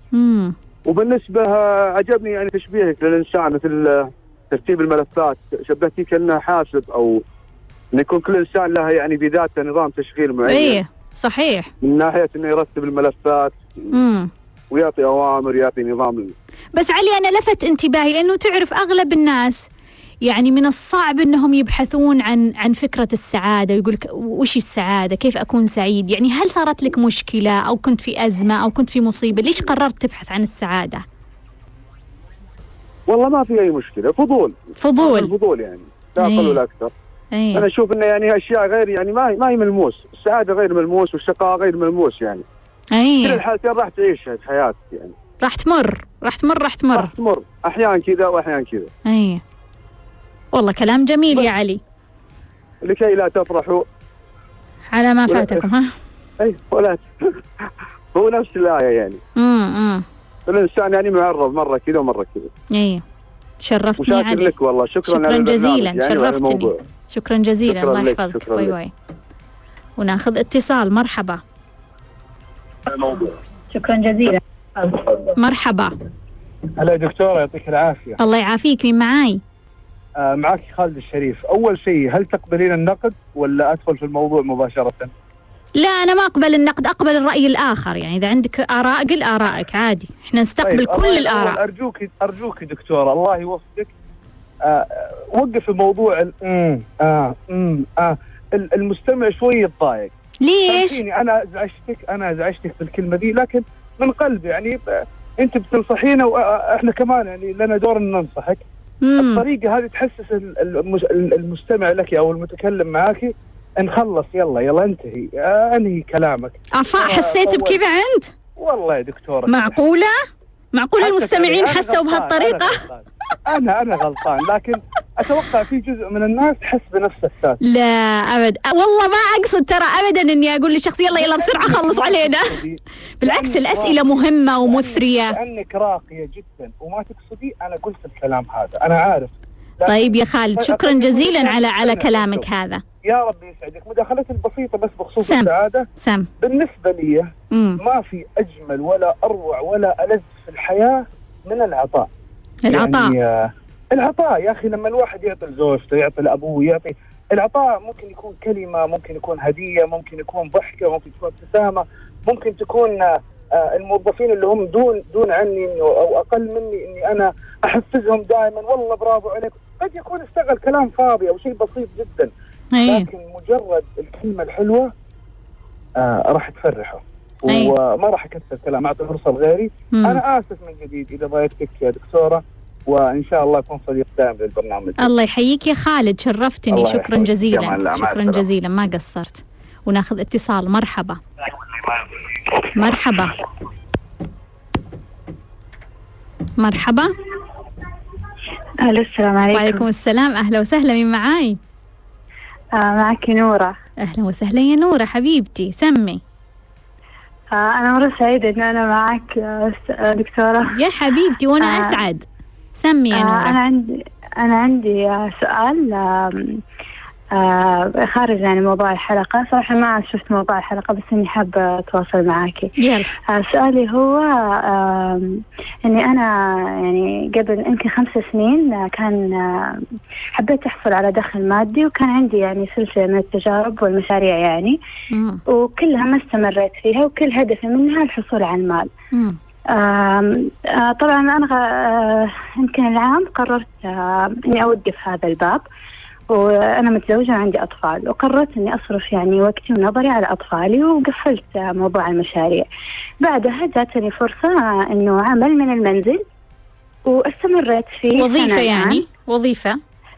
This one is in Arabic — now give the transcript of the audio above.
امم وبالنسبة عجبني يعني تشبيهك للإنسان مثل ترتيب الملفات. شبهتيه كانه حاسب أو إن يكون كل إنسان له يعني بذاته نظام تشغيل معين. إيه. صحيح من ناحية إنه يرتب الملفات امم ويعطي أوامر يعطي نظام بس علي أنا لفت انتباهي لأنه تعرف أغلب الناس يعني من الصعب إنهم يبحثون عن عن فكرة السعادة ويقول لك وش السعادة؟ كيف أكون سعيد؟ يعني هل صارت لك مشكلة أو كنت في أزمة أو كنت في مصيبة؟ ليش قررت تبحث عن السعادة؟ والله ما في أي مشكلة فضول فضول الفضول يعني لا إيه. أقل ولا أكثر أنا إيه أشوف إنه يعني أشياء غير يعني ما ما هي ملموس. السعادة غير ملموس والشقاء غير ملموس يعني. كل اي الحالتين راح تعيشها في حياتك يعني. راح تمر. راح تمر راح تمر. راح تمر. أحيانا كذا واحيانا كذا. اي والله كلام جميل يا علي. لكي لا تفرحوا على ما فاتكم ها؟ اي ولا هو نفس الآية يعني. امم الإنسان يعني معرض مرة كذا ومرة كذا. اي شرفتني علي. لك والله. شكرا شكراً جزيلاً، يعني شرفتني. شكرا جزيلا. شكراً الله يحفظك. باي. باي. وناخذ اتصال. مرحبا. شكرا جزيلا. مرحبا. هلا دكتورة يعطيك العافية. الله يعافيك. مين معاي؟ آه معك خالد الشريف. أول شيء هل تقبلين النقد ولا أدخل في الموضوع مباشرة؟ لا أنا ما أقبل النقد أقبل الرأي الآخر. يعني إذا عندك آراء قل آرائك عادي. إحنا نستقبل طيب، كل الآراء. أرجوك أرجوك دكتورة الله يوفقك. آه آه، وقف الموضوع ال- مم، آه مم، آه ال- المستمع شوي يتضايق ليش؟ سامحيني أنا أزعجتك أنا أزعجتك بالكلمة دي لكن من قلبي يعني أنت بتنصحينا وإحنا كمان يعني لنا دور إن ننصحك مم. الطريقة هذه تحسس ال- المس- المستمع لك أو المتكلم معك نخلص يلا يلا انتهي آه انهي كلامك أفا حسيت بكذا أنت؟ والله يا دكتورة معقولة؟ معقولة حتى المستمعين أنا حسوا بهالطريقة؟ أنا أنا غلطان لكن أتوقع في جزء من الناس تحس بنفس السالفه لا أبد. والله ما أقصد ترى أبدا إني أقول للشخص يلا يلا بسرعة خلص علينا. بالعكس الأسئلة مهمة ومثرية. لأنك راقية جدا. وما تقصدي أنا قلت الكلام هذا. أنا عارف. طيب يا خالد شكرا جزيلا على على كلامك هذا. يا رب يسعدك. مداخلتي البسيطه بس بخصوص سم. السعادة. سم. بالنسبة لي. ما في أجمل ولا أروع ولا ألذ الحياة من العطاء. العطاء. يعني آه، العطاء يا أخي لما الواحد يعطي لزوجته يعطي لأبوه يعطي العطاء ممكن يكون كلمة ممكن يكون هدية ممكن يكون ضحكة ممكن تكون ابتسامة ممكن تكون آه، آه، الموظفين اللي هم دون دون عني أو أقل مني إني أنا أحفزهم دائما. والله برافو عليك. قد يكون اشتغل كلام فاضي أو شيء بسيط جدا. أي. لكن مجرد الكلمة الحلوة آه راح تفرحه. وما راح أكثر كلام أعطي فرصة لغيري. أنا آسف من جديد إذا ضايقتك يا دكتورة وإن شاء الله أكون صديق دائم للبرنامج. الله يحييك يا خالد شرفتني شكرا. جزيلا شكرا. جزيلا ما قصرت. وناخذ اتصال مرحبا. مرحبا. مرحبا. ألو السلام عليكم. وعليكم السلام. أهلا وسهلا مين معاي؟ آه معك نورة. أهلا وسهلا يا نورة حبيبتي سمي. أنا مرة سعيدة إن أنا معك آه دكتورة يا حبيبتي وأنا آه. أسعد سمي يا آه أنا نوره عندي أنا عندي سؤال آه خارج يعني موضوع الحلقة. صراحة ما شفت موضوع الحلقة بس إني حابة أتواصل معاكي. يلا. آه سؤالي هو آم، إني أنا يعني قبل يمكن خمس سنين آه، كان آه، حبيت أحصل على دخل مادي وكان عندي يعني سلسلة من التجارب والمشاريع يعني. مم. وكلها ما استمريت فيها وكل هدفي منها الحصول على المال. مم. آه، طبعا أنا آه، يمكن العام قررت آه، إني أوقف هذا الباب. وأنا متزوجة وعندي أطفال وقررت إني أصرف يعني وقتي ونظري على أطفالي وقفلت آه، موضوع المشاريع. بعدها جاتني فرصة آه، إنه عمل من المنزل واستمريت فيه وظيفة. يعني؟ وظيفة؟